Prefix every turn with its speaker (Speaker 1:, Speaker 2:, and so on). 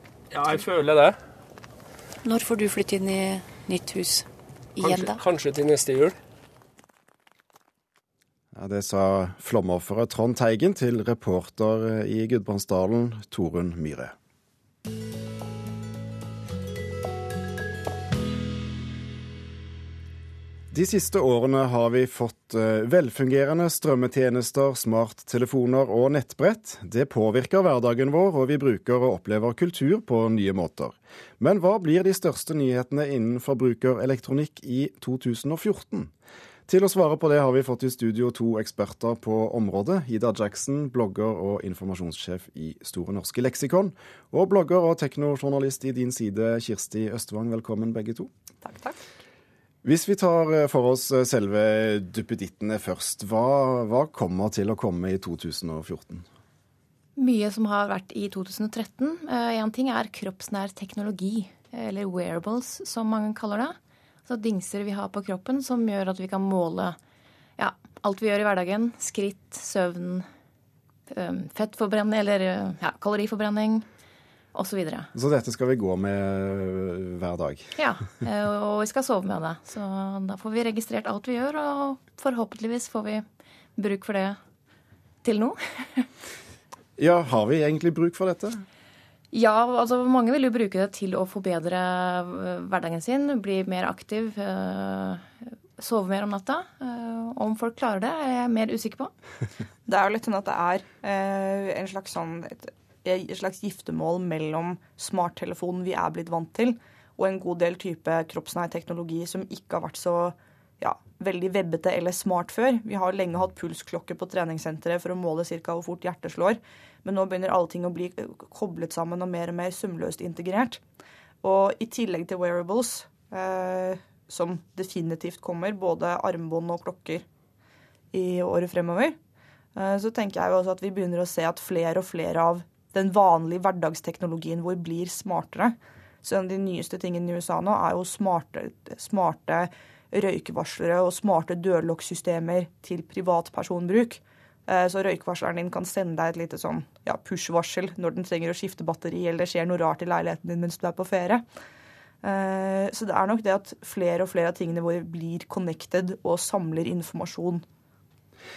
Speaker 1: Ja, jeg føler det.
Speaker 2: Når får du flytte inn i nytt hus igjen,
Speaker 1: kanskje,
Speaker 2: da?
Speaker 1: Kanskje til neste jul.
Speaker 3: Ja, Det sa flomofferet Trond Teigen til reporter i Gudbrandsdalen, Torunn Myhre. De siste årene har vi fått eh, velfungerende strømmetjenester, smarttelefoner og nettbrett. Det påvirker hverdagen vår, og vi bruker og opplever kultur på nye måter. Men hva blir de største nyhetene innen forbrukerelektronikk i 2014? Til å svare på det har vi fått i studio to eksperter på området. Ida Jackson, blogger og informasjonssjef i Store norske leksikon. Og blogger og teknojournalist i din side, Kirsti Østvang. Velkommen begge to.
Speaker 4: Takk, takk.
Speaker 3: Hvis vi tar eh, for oss eh, selve duppedittene først, hva, hva, kommer til å komme i 2014?
Speaker 4: Mye som har vært i 2013. Én uh, ting er kroppsnær teknologi, eller wearables som mange kaller det. Altså dingser vi har på kroppen som gjør at vi kan måle Ja. Alt vi gjør i hverdagen. Skritt, søvn, fettforbrenning eller ja, kaloriforbrenning osv. Så, videre.
Speaker 3: så dette skal vi gå med hver dag?
Speaker 4: Ja, og vi skal sove med det. Så da får vi registrert alt vi gjør, og forhåpentligvis får vi bruk for det til nå.
Speaker 3: ja, har vi egentlig bruk for dette?
Speaker 4: Ja, altså mange vil jo bruke det til å forbedre hverdagen sin, bli mer aktiv, sove mer om natta. Om folk klarer det, er jeg mer usikker på.
Speaker 5: Det er jo litt sånn at det er en slags sånn et, slags giftermål mellom smarttelefonen vi er blitt vant til, og en god del type kroppsnær teknologi som ikke har vært så ja, veldig webbete eller smart før. Vi har lenge hatt pulsklokke på treningssenteret for å måle ca. hvor fort hjertet slår. Men nå begynner alle ting å bli koblet sammen og mer og mer sømløst integrert. Og i tillegg til wearables, eh, som definitivt kommer, både armbånd og klokker i året fremover, eh, så tenker jeg også at vi begynner å se at flere og flere av den vanlige hverdagsteknologien vår blir smartere. Så en av de nyeste tingene i USA nå er jo smarte, smarte røykevarslere og smarte dørlokksystemer til privatpersonbruk. Eh, så røykvarsleren din kan sende deg et lite sånn ja, push-varsel når den trenger å skifte batteri eller det skjer noe rart i leiligheten din mens du er på ferie. Eh, så det er nok det at flere og flere av tingene våre blir connected og samler informasjon.